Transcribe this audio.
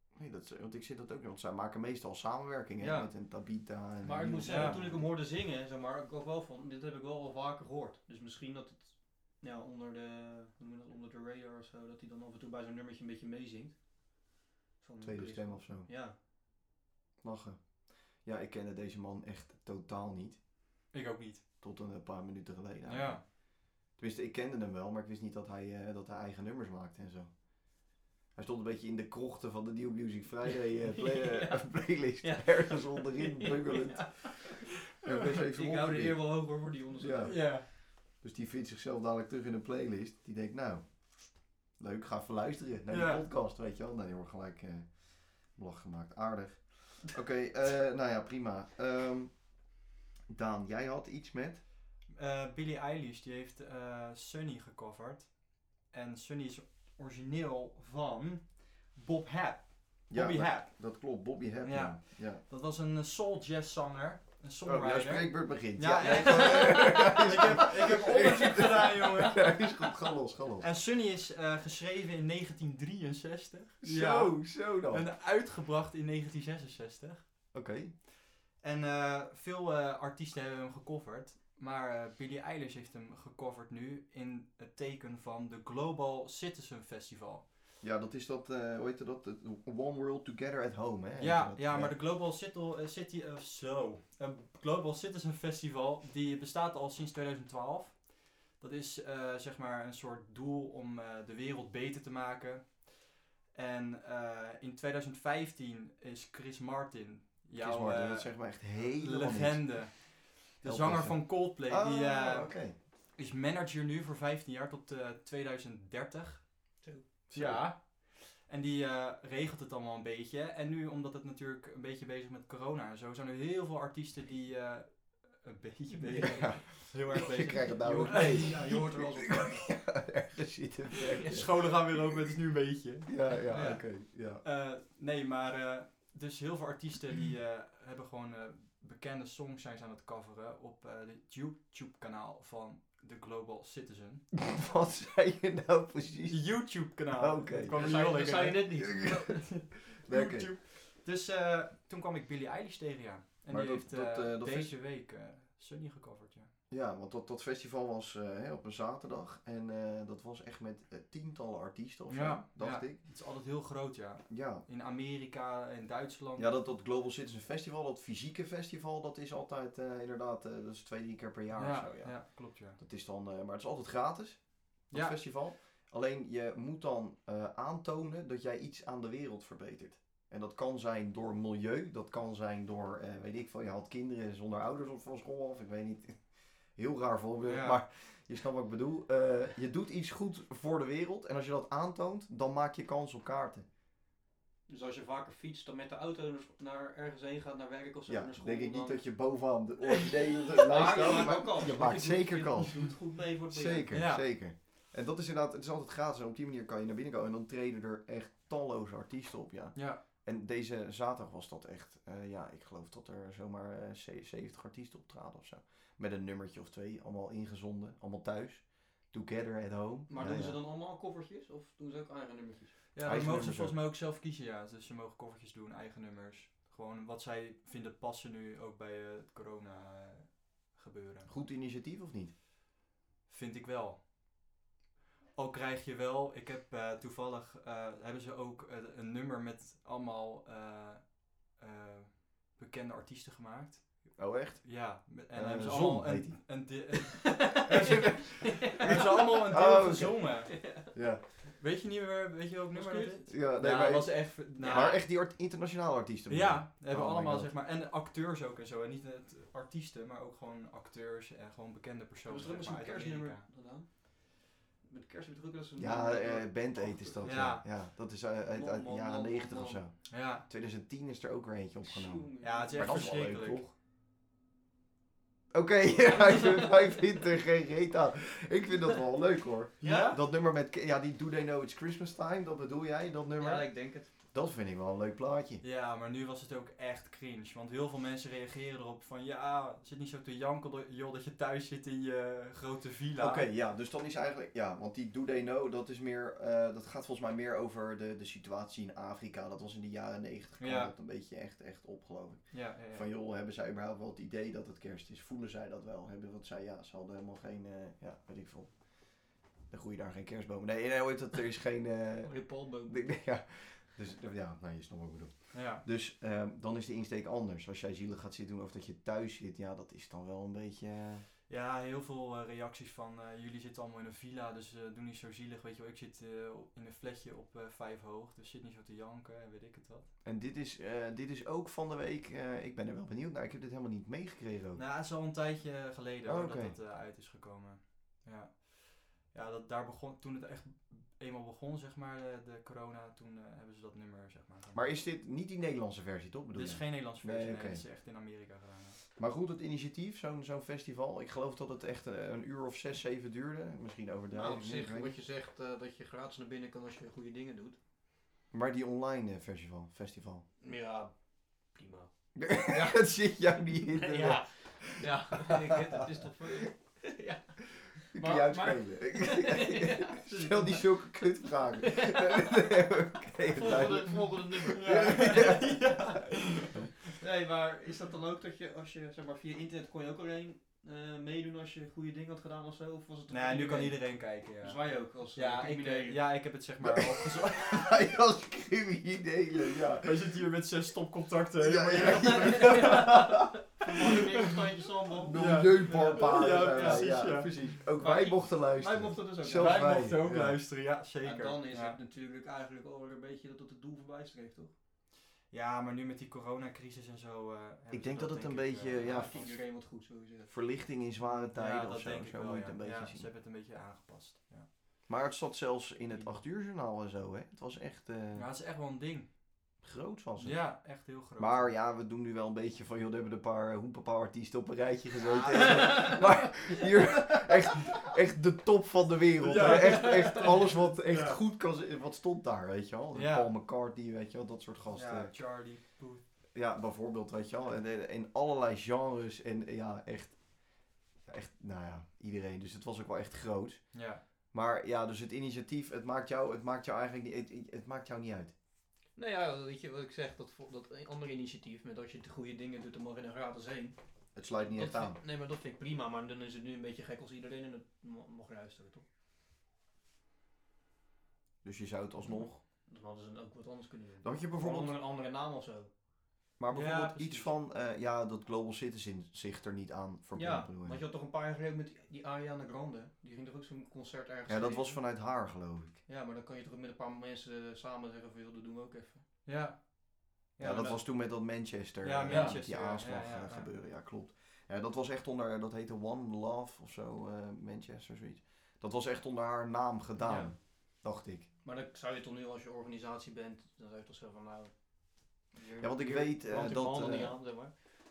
Nee, dat, is- want ik zit dat ook niet, want zij maken meestal samenwerkingen hè, Ja. met een Tabita. En Maar ik en- moet zeggen, Ja. toen ik hem hoorde zingen, zeg maar, ik dacht wel van, dit heb ik wel al vaker gehoord. Dus misschien dat het ja, onder, de, hoe noem je dat, onder de radar of zo, dat hij dan af en toe bij zo'n nummertje een beetje meezingt. Van Tweede Chris. stem of zo. Ja, Lachen. Ja, ik kende deze man echt totaal niet. Ik ook niet. Tot een eh, paar minuten geleden. Ja. eigenlijk. Tenminste, ik kende hem wel, maar ik wist niet dat hij, eh, dat hij eigen nummers maakte en zo. Hij stond een beetje in de krochten van de New Music Friday eh, play- eh, Ja. playlist. Ja. Ergens onderin, bungelend. Ja, best even ik hou de opgericht. eer wel hoog hoor, voor die onderzoek. Ja. Ja. Dus die vindt zichzelf dadelijk terug in een playlist. Die denkt, nou, leuk, ga even luisteren naar Ja. die podcast, weet je wel. Nou, die wordt gelijk eh lach gemaakt. Aardig. Oké, eh, nou ja, prima. Ehm, Daan, jij had iets met... Eh, Billie Eilish die heeft eh, Sunny gecoverd. En Sunny is origineel van Bob Hap. Bobby dat, Hap. dat klopt, Bobby Hap. Ja. Ja. ja. Dat was een eh, soul jazz zanger. Oh, jouw Een songwriter. spreekbeurt begint. Ja, jij- ik- ik heb- ik heb onderzoek gedaan, jongen. Ja, is goed. Ga los, ga los. en Sunny is eh, geschreven in 1963. Zo, zo dan. Oké. En uitgebracht in 1966. En eh, veel eh, artiesten hebben hem gecoverd. Maar eh, Billie Eilish heeft hem gecoverd nu in het teken van de Global Citizen Festival. Ja, dat is dat, eh hoe heette dat? Het One World Together at Home, hè? ja, Heette dat. ja, maar de Global Citizen City, eh, zo. Een Global Citizen Festival die bestaat al sinds 2012. Dat is eh, zeg maar een soort doel om eh, de wereld beter te maken. En eh, in 2015 is Chris Martin, jouw Chris Martin, eh, dat zegt maar echt helemaal niks. legende, de Help zanger even. van Coldplay, Ah, die eh, oké. is manager nu voor 15 jaar tot eh, 2030. Zo. Ja. En die eh, regelt het allemaal een beetje. En nu, omdat het natuurlijk een beetje bezig is met corona en zo, zijn er heel veel artiesten die eh, een beetje bezig zijn. Ja. Heel erg bezig. Je krijgt het Je nou hoort- ook mee. Ja, je hoort er wel eens op. Ja, ergens zit het De weg. scholen gaan weer open, het is nu een beetje. Ja, ja, Ja. oké. ja. Eh, nee, maar eh, dus heel veel artiesten die eh, hebben gewoon eh, bekende songs zijn ze aan het coveren op het YouTube kanaal van The Global Citizen. Wat zei je nou precies? YouTube kanaal. Oké. kwam er Dat niet zei, heel dat lekker zei je uit. net niet. Nee, oké. YouTube. Dus eh, toen kwam ik Billie Eilish tegen, ja. En Maar die dat- heeft eh, dat, eh, dat deze week eh, Sunny gecoverd, ja. Ja, want dat, dat festival was eh, hè, op een zaterdag. En eh, dat was echt met eh, tientallen artiesten of zo, Ja, dacht ja. ik. Het is altijd heel groot, ja. Ja. In Amerika en Duitsland. Ja, dat, dat Global Citizen Festival, dat fysieke festival, dat is altijd eh, inderdaad, eh, dat is twee, drie keer per jaar of zo. Ja. klopt, ja. Dat is dan, eh, maar het is altijd gratis, dat Ja, festival. Alleen je moet dan eh, aantonen dat jij iets aan de wereld verbetert. En dat kan zijn door milieu, dat kan zijn door, eh, weet ik veel, je haalt kinderen zonder ouders op van school af, ik weet niet. Heel raar voorbeeld, Ja. maar je snapt wat ik bedoel. Eh, je doet iets goed voor de wereld en als je dat aantoont, dan maak je kans op kaarten. Dus als je vaker fietst dan met de auto naar- naar ergens heen gaat, naar werk of zo, Ja, naar school. denk ik dan... niet dat je Oh, bovenaan de orchidee op de lijst Maar je staat, maar maakt wel kans. je want maakt doet- zeker kans. Je doet goed mee voor het project. Zeker, Ja. zeker. En dat is inderdaad, het is altijd gratis en op die manier kan je naar binnen komen en dan treden er echt talloze artiesten op, ja. ja. En deze zaterdag was dat echt, eh, ja, ik geloof dat er zomaar eh, ze- 70 artiesten optraden of zo. Met een nummertje of twee, allemaal ingezonden, allemaal thuis. Together at home. Maar Ja, doen ja. ze dan allemaal koffertjes of doen ze ook eigen nummertjes? ja dat Eigen mogen ze nummers volgens mij ook zelf kiezen, ja. Dus ze mogen covertjes doen, eigen nummers. Gewoon wat zij vinden passen nu ook bij eh, het corona eh, gebeuren. Goed initiatief of niet? Vind ik wel. Al krijg je wel, ik heb eh, toevallig, eh, hebben ze ook eh, een nummer met allemaal eh, eh, bekende artiesten gemaakt. Oh, echt? Ja, met- en Eh, hebben ze Zon allemaal heet een, die. een, de- een- hebben ze allemaal een deel Oh, oké. gezongen. Ja. Weet je niet meer, weet je welk Was nummer dat kut? is? ja nee, Nou, maar, was echt, nou, maar echt die art- internationale artiesten. bedoel je? ja, hebben Oh my allemaal God. zeg maar, en acteurs ook en zo. En niet het artiesten, maar ook gewoon acteurs en gewoon bekende personen. Was er ook zeg eens een maar, uit Amerika. kerstnummer gedaan? Met kerst heb je toch ook wel eens een Ja, nummer dat- eh band Aid is dat. Ja. Ja. ja. dat is eh, uit, uit, uit de Man, man, jaren man, 90 of man. zo. Ja, 2010 is er ook weer eentje opgenomen. Tjonge. Ja, het is Maar echt dat is wel leuk, verschrikkelijk. toch? Oké, hij vindt- hij vindt er geen reet aan. Ik vind dat wel leuk hoor. Ja? Dat nummer met, ja die Do They Know It's Christmas Time, dat bedoel jij, dat nummer? Ja, ik denk het. Dat vind ik wel een leuk plaatje. Ja, maar nu was het ook echt cringe. Want heel veel mensen reageren erop van... Ja, zit niet zo te janken do- joh, dat je thuis zit in je grote villa. Oké, ja, dus dan is eigenlijk, ja, want die Do They Know, dat is meer, eh, dat gaat volgens mij meer over de, de situatie in Afrika. Dat was in de jaren 90 kwam Ja. dat een beetje echt, echt op geloof ik. Ja, ja, ja. Van joh, hebben zij überhaupt wel het idee dat het kerst is? Voelen zij dat wel? Hebben wat zij, ja, ze hadden helemaal geen, eh, ja, weet ik veel. Er groeien daar geen kerstbomen. Nee, nee, hoe heet dat? Er is geen, eh, Repalboom. Ik denk, ja, Dus ja, nou, je snapt wat ik bedoel. Ja. Dus ehm, dan is de insteek anders. Als jij zielig gaat zitten doen of dat je thuis zit, ja, dat is dan wel een beetje... eh, Ja, heel veel eh, reacties van eh, jullie zitten allemaal in een villa, dus eh doe niet zo zielig. Weet je wel, ik zit eh, op- in een flatje op eh, vijf hoog, dus zit niet zo te janken en weet ik het wat. En dit is, eh, dit is ook van de week, eh, ik ben er wel benieuwd naar. Ik heb dit helemaal niet meegekregen ook. Nou, het is al een tijdje geleden Oh, hoor, oké. dat dat eh, uit is gekomen. Ja, ja dat, daar begon, toen het echt eenmaal begon, zeg maar, de, de corona, toen eh, hebben ze dat nummer, zeg maar. Maar is dit niet die Nederlandse versie, toch? Bedoel Dit is je? Dus geen Nederlands versie, Nee, nee, oké. dit is echt in Amerika gedaan. hè. Maar goed, het initiatief, zo'n zo'n festival. Ik geloof dat het echt eh, een uur of zes, zeven duurde. Misschien overdrijven. Nou, op ik weet zich, niet. wat je zegt, eh, dat je gratis naar binnen kan als je goede dingen doet. Maar die online eh, festival. festival. Ja, prima. Ja, het zit jou niet in. eh, de- ja, ja. ik weet het, het is toch... ja. Ik kan Maar- je uitspelen. Ja, Stel niet zulke kutvragen. Oké, nou, duidelijk. Volgende, volgende nummer. Ja. Ja. Nee, maar is dat dan ook dat je, als je, zeg maar, via internet kon je ook alleen eh, meedoen als je goede dingen had gedaan of zo? Of was het Nee, nu kan iedereen kijken, Dus ja. wij ook, als Ja, ik, eh, ja, ik heb het zeg maar opgezocht. Hij was criminelen, ja. Wij zitten hier met z'n stopcontacten. Ja, helemaal- ja, ja. Milieubarbaar. Ja, zijn wij, precies, ja. precies. Ook Maar wij ik- mochten luisteren. Wij mochten dus ook. Zelfs wij wij, mochten ook ja. luisteren, ja zeker. En dan is ja. het natuurlijk eigenlijk alweer een beetje dat het het doel voorbij streeft, toch? Ja, maar nu met die coronacrisis en zo. eh, hebben denk ze dat het een ik, beetje, eh, ja, Ja, aangepast. vast. iedereen wat goed, sowieso. Verlichting in zware tijden Ja, dat of zo. denk ik Zo wel, moet je ja. het een beetje Ja, zien. Ze hebben het een beetje aangepast. Ja, Maar het zat zelfs in het 8 uur journaal en zo, hè. Het was echt eh, ja het is echt wel een ding. groot was het. Ja, echt heel groot. Maar ja, we doen nu wel een beetje van, joh, er hebben een paar hoepenpa-artiesten op een rijtje gezeten. Ja. maar hier, echt, echt de top van de wereld. Ja. hè. Echt, echt alles wat echt Ja. goed kan zijn, wat stond daar, weet je wel. Ja. Paul McCartney, weet je wel, dat soort gasten. Ja, Charlie, Poet. Ja, bijvoorbeeld, weet je wel. En, en- in allerlei genres. En ja, echt, echt, nou ja, iedereen. Dus het was ook wel echt groot. Ja. Maar ja, dus het initiatief, het maakt jou, het maakt jou eigenlijk niet, het, het maakt jou niet uit. Nou ja, weet je wat ik zeg, dat, vo- dat een ander initiatief met als je de goede dingen doet, dan mag je er gratis heen. Het sluit niet Dat echt aan. vind- nee, maar dat vind ik prima, maar dan is het nu een beetje gek als iedereen in het mo- mocht luisteren, toch? Dus je zou het alsnog. Dan hadden ze dan ook wat anders kunnen doen. Dan had je Bijvoorbeeld bijvoorbeeld, onder een andere naam of zo. maar Ja, bijvoorbeeld precies. iets van, eh, ja, dat Global Citizen zich er niet aan Ja, verbonden. want je Ja, had toch een paar jaar geleden met die- die Ariana Grande. Die ging toch ook zo'n concert ergens ja, dat geven? was vanuit haar, geloof ik. Ja, maar dan kan je toch ook met een paar mensen eh, samen zeggen van, joh, dat doen we ook even. Ja. Ja, dat was toen met dat Manchester, Ja, eh, met Manchester, die ja, aanslag ja, ja, eh, ja. gebeuren. Ja, klopt. Ja, dat was echt onder, dat heette One Love of zo, eh, Manchester, zoiets. Dat was echt onder haar naam gedaan, Ja. dacht ik. Maar dan zou je toch nu als je organisatie bent, dan zou je toch zeggen van, nou... hier- Ja, want ik hier weet eh, brandt je mijn dat, handen eh, niet aan, zeg maar.